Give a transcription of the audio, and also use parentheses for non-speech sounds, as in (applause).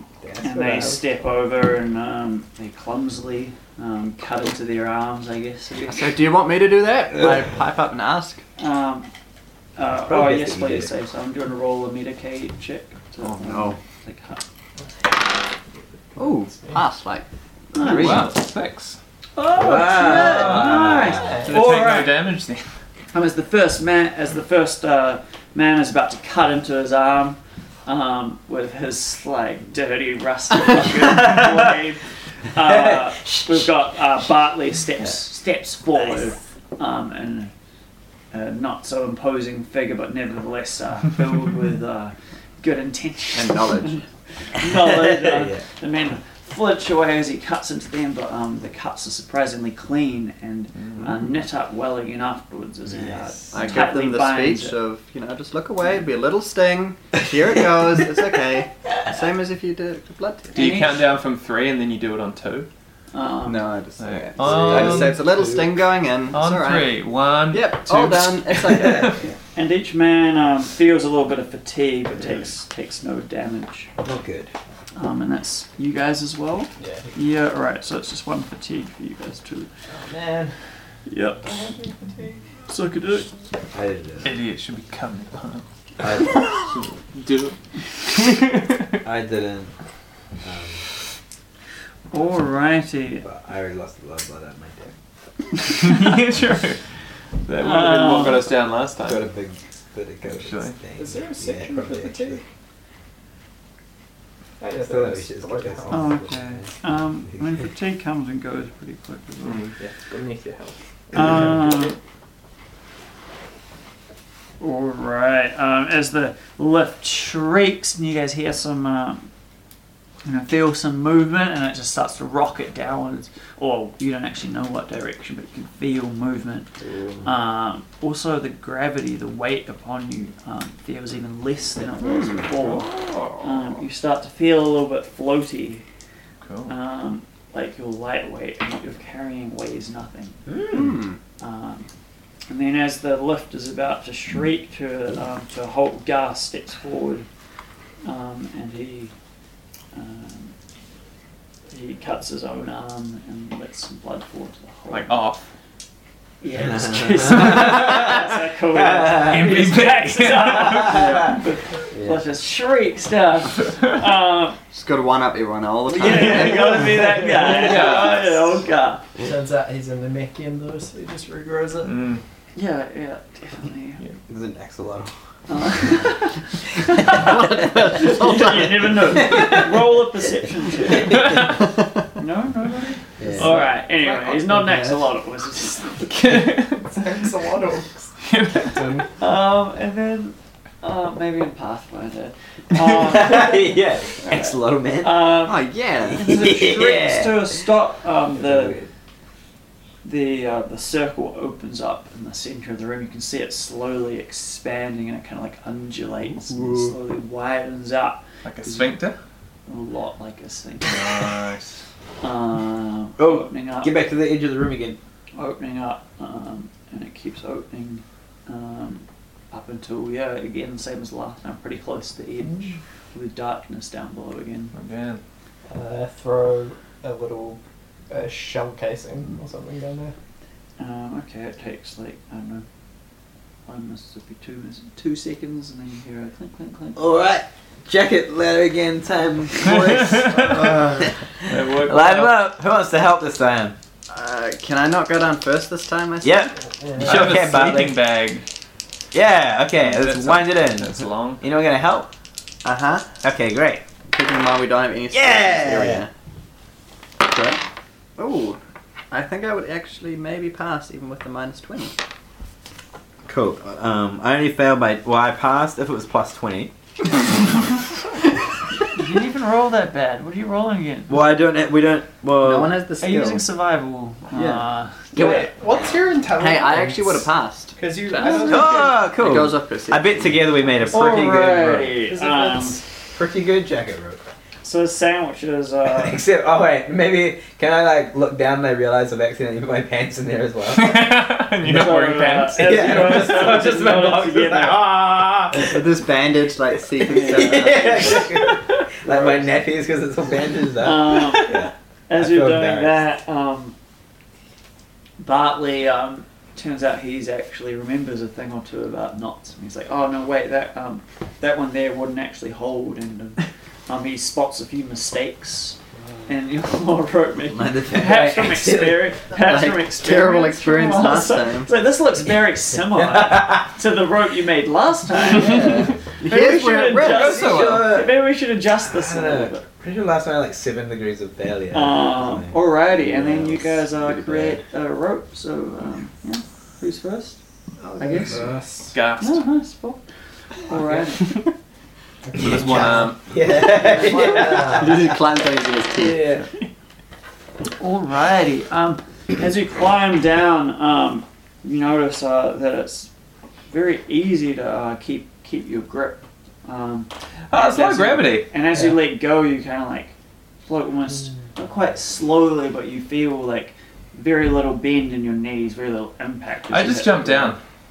and they step over and um, they clumsily um, cut into their arms, I (laughs) guess. I guess. So, do you want me to do that? Uh, I pipe up and ask. Um, uh, oh, probably yes, best that you please save some. Do you want to roll a Medicaid check? to- um, Oh no. Like, huh. Oh, pass like. Oh, three. Wow, six. Oh, Wow. shit, Nice. Did it All take right. no damage then? Um, as the first man, as the first uh, man is about to cut into his arm um, with his like dirty (laughs) rusty fucking blade, uh, we've got uh, Bartley steps steps forward um, and a not so imposing figure, but nevertheless uh, (laughs) filled with uh, good intention And knowledge. (laughs) knowledge. Uh, (laughs) Yeah. The man flinch away as he cuts into them, but um, the cuts are surprisingly clean and uh, knit up well again afterwards as he uh, Nice. I give tightly them the binds speech it. of, you know, just look away, be a little sting. Here it goes, it's (laughs) okay. Same as if you did a blood test. Do you count down from three and then you do it on two? Um, No, I just say it. On- I just say it's a little sting going in. It's On alright. three. One. Yep, two. all done. It's okay. (laughs) And each man um, feels a little bit of fatigue, but takes takes no damage. Not good. Um, and that's you guys as well. Yeah. Yeah, all right. So it's just one fatigue for you guys too. Man. Yep. So could it. I did it. (laughs) Idiot should be coming home. I, Do I didn't. Um, Alrighty. but I already lost a lot of blood out of my dick. (laughs) yeah, true. That would have been what got us down last Got time. a big bit of goat Actually. thing. Is there a Yeah, section probably for the actually. tea? I I feel like we should just get this Oh, on. okay. Um, I mean, fatigue comes and goes pretty quickly. Mm. Yeah, it's beneath your health. Um, all right. Um, as the lift shrieks, and you guys hear some, um, you know, feel some movement, and it just starts to rocket downwards. Or you don't actually know what direction, but you can feel movement. Um, also, the gravity, the weight upon you, um, feels even less than it was before. Um, you start to feel a little bit floaty, Cool. um, like you're lightweight, and what you're carrying weighs nothing. Hmm. Um, and then, as the lift is about to shriek to um, to a halt, Gar steps forward, um, and he um, he cuts his own arm and lets some blood fall to the hole. Like (laughs) off. yeah, just kiss. (laughs) That's how cool. it is. He just backs it up. Plus, just shrieks down. (laughs) Um, Just got to one up everyone all the time. yeah, (laughs) you gotta be that guy. Yeah. Yeah, oh, Gar. Turns out he's in the mech end though, so he just regrows it. Mm. (laughs) Yeah, yeah, definitely. (laughs) There's an axolotl. you never (laughs) know. Roll a perception check. (laughs) no, nobody. Yeah. (laughs) All right. Anyway, he's not an axolotl. Was it? It's a lot of. Um, and then uh, maybe in Pathfinder. Um, yeah. Axolotl man. um, Oh, (laughs) yeah. as it shrinks to a stop, um, the Weird. the uh, the circle opens up in the center of the room. You can see it slowly expanding, and it kind of like undulates and Ooh. slowly widens out Like a sphincter. a lot like a sink. Nice. Um, Oh, opening up. Get back to the edge of the room again. opening up, um, and it keeps opening um, up until yeah, again same as last time, pretty close to the edge with darkness down below again. Again. Uh, throw a little uh, shell casing or something down there. Um, okay, it takes like I don't know, one Mississippi, two Mississippi, two seconds, and then you hear a clink, clink, clink. Alright. Jacket ladder (laughs) again time, boys. Uh. It worked Line 'em well. up. Who wants to help this time? (laughs) Uh, can I not go down first this time? I Yep. I have Okay, a Bartley. sleeping bag. Yeah, okay. That's Let's a- wind it in. That's long. (laughs) Anyone gonna help? Uh huh. Okay, great. Keeping in mind we don't have any. Yeah! Oh, I think I would actually maybe pass even with the minus twenty. Cool. Um, I only failed by. Well, I passed if it was plus 20. You didn't even roll that bad. What are you rolling again? Well, I don't. We don't. Well. No one has the Are you skill. using survival? Yeah. Uh, Yeah, Wait, what's your intelligence? Hey, I actually would have passed. Because you. Oh, cool. It goes off perception. I bet together we made a pretty good. Alrighty, um, Um, Pretty good jacket rope. so the sandwich is uh, (laughs) Except, oh wait, maybe can I like look down and I realize I've accidentally put my pants in there as well? and you're not so, wearing uh, pants. as (laughs) Yeah, you know, I was- (laughs) I was sandwich just is about knotted to do together. that. (laughs) With (laughs) this bandage, (laughs) like seeping. yeah, exactly. (laughs) like my nappies because it's all bandaged up. Um, Yeah. As I you're feel doing embarrassed. that, um, Bartley um, turns out he's actually remembers a thing or two about knots, and he's like, "Oh no, wait, that um, that one there wouldn't actually hold," and um, (laughs) um, he spots a few mistakes. And (laughs) you all wrote me. (laughs) Like the fact Perhaps I (laughs) from accidentally- experience. Perhaps Like, from experience. terrible (laughs) experience from last time. So this looks (laughs) very similar to the rope you made last time. Maybe we Here's should where it rips. Uh, adjust- Goes so well. Maybe we should adjust this a I don't little know. bit. Pretty sure last night I had, like seven degrees of failure. Um, alrighty, and then you Yeah, guys uh, pretty create a rope. So um, yeah. Who's (laughs) first? I guess. Gaffed. No, no, it's Paul. Alright. So there's one um, arm. (laughs) Yeah. He climbs over his teeth. yeah. (laughs) Alrighty. Um, as you climb down, um, you notice uh, that it's very easy to uh, keep keep your grip. Um, Oh, it's low gravity. and as you let go, you kind of like float (laughs) almost not quite slowly, but you feel like very little bend in your knees, very little impact. as I you just hit jumped the ground.